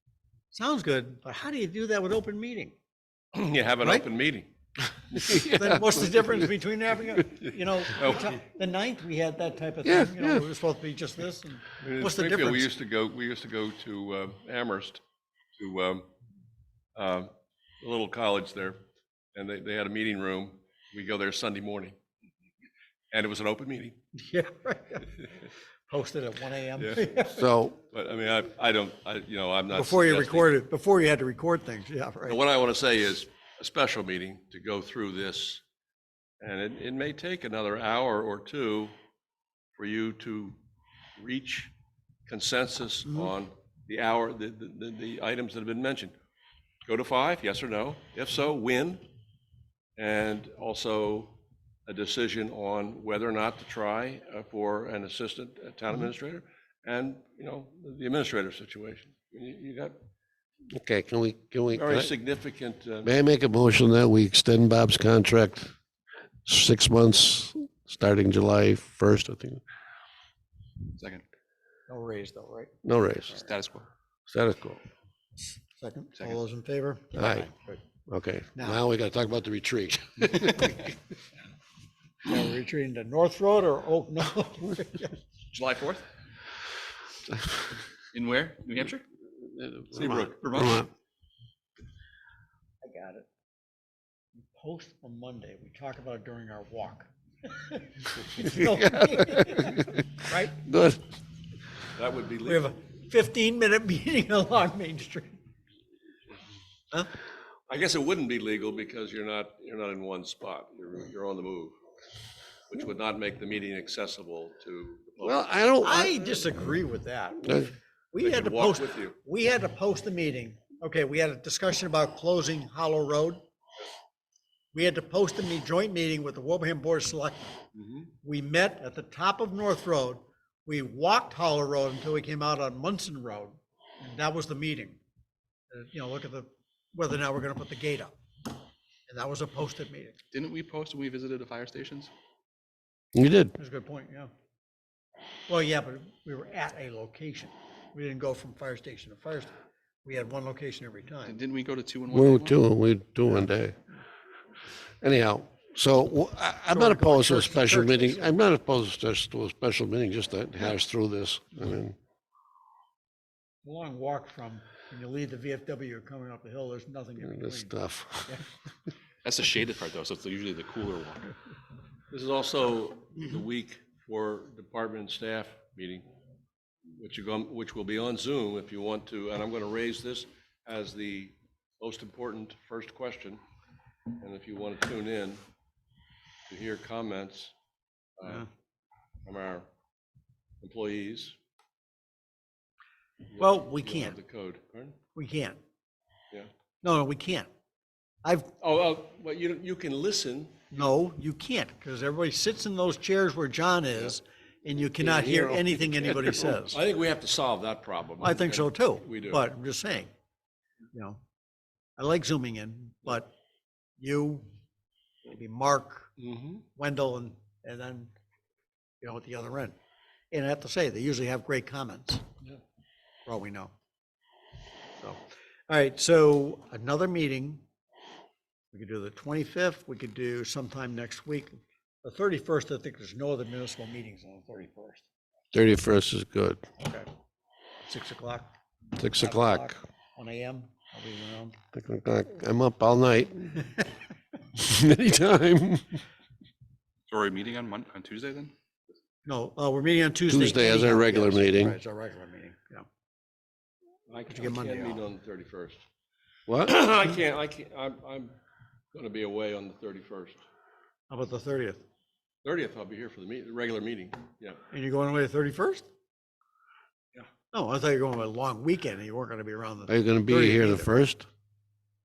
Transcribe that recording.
sounds good, but how do you do that with open meeting? You have an Right? open meeting. Then what's the difference between having, a you know, Oh. the ninth, we had that type of Yeah, thing, you know, yeah. it was supposed to be just this, and In what's the Springfield, We difference? used to go, we used to go to uh, Amherst, to um, uh, a little college there, and they, they had a meeting room. We go there Sunday morning, and it was an open meeting. Yeah, right. Posted at one AM. So, But I mean, I, I don't, I, you know, I'm not. Before you suggesting- recorded, before you had to record things, yeah, But right. What I want to say is a special meeting to go through this, and it, it may take another hour or two for you to reach consensus on the hour, the, the- the, the items that have been mentioned. Go to five, yes or no? If so, when? And also a decision on whether or not to try uh, for an assistant uh, town administrator and, you know, the administrator situation. You, you got okay, can we, can we, can very I- significant. uh, may I make a motion that we extend Bob's contract six months, starting July 1st, I think? Second, No raise though, right? No raise, status quo. status quo. Second, all Second. those in favor? Aye. Right. Okay, Now- now we got to talk about the retreat. Now we're retreating to North Road or Oak, no, July 4th? In where? New Hampshire? Seabrook. Vermont. I got it. We Post on Monday, we talk about it during our walk. Right? Good. That would be We have legal. a fifteen-minute meeting along Main Street. Huh? I guess it wouldn't be legal because you're not, you're not in one spot. You're, you're on the move, which would not make the meeting accessible to. the public. Well, I don't, I disagree with that. I- We had could to walk post, with you. we had to post the meeting. Okay, we had a discussion about closing Hollow Road. We had to post a me- joint meeting with the Wilbraham Board of Selectmen. Mm-hmm. We met at the top of North Road. We walked Hollow Road until we came out on Munson Road. And that was the meeting. Uh, You know, look at the, whether or not we're gonna put the gate up. And that was a posted meeting. Didn't we post when we visited the fire stations? you did. That's a good point, yeah. Well, yeah, but we were at a location. We didn't go from fire station to fire station. We had one location every And time. didn't we go to two in We one? day were one? two, we were two one day. Anyhow, so w- I- I'm not we're going opposed to a church to special church, meeting. basically. I'm not opposed to just to a special meeting, just to hash through this. I mean, A long walk from, when you leave the VFW, you're coming up the hill, there's nothing in this between. stuff. That's the shaded part though, so it's usually the cooler one. This is also the week for department and staff meeting, which you go, which will be on Zoom if you want to. And I'm going to raise this as the most important first question. And if you want to tune in to hear comments uh, from our employees. Well, we you'll have can't, The code, pardon? we can't. Yeah. No, no, we can't. I've, Oh, oh, well, you, you can listen. no, you can't, because everybody sits in those chairs where John is, and you cannot hear anything anybody says. I think we have to solve that problem. I think so too. We do. But I'm just saying, you know, I like zooming in, but you, maybe Mark, Mhm. Wendell, and, and then, you know, at the other end. And I have to say, they usually have great comments, Yeah. for all we know. So, all right, so another meeting. We could do the twenty-fifth, we could do sometime next week. The thirty-first, I think there's no other municipal meetings on the thirty-first. 31st is good. Okay. Six o'clock. 6 seven o'clock. One AM, I'll be around. Six o'clock. I'm up all night. Anytime. So are we meeting on Mon, on Tuesday then? No, uh, we're meeting on Tuesday. Tuesday is our anyhow, regular yes. meeting. Right, It's our regular meeting, yeah. I you get can't Monday meet off? on the thirty-first. What? I can't, I can't, I'm, I'm gonna be away on the thirty-first. How about the thirtieth? Thirtieth, I'll be here for the meet, the regular meeting, yeah. And you're going away the thirty-first? Yeah. No, I thought you were going on a long weekend and you weren't gonna be around the. Are you going to be 30th here the either. 1st?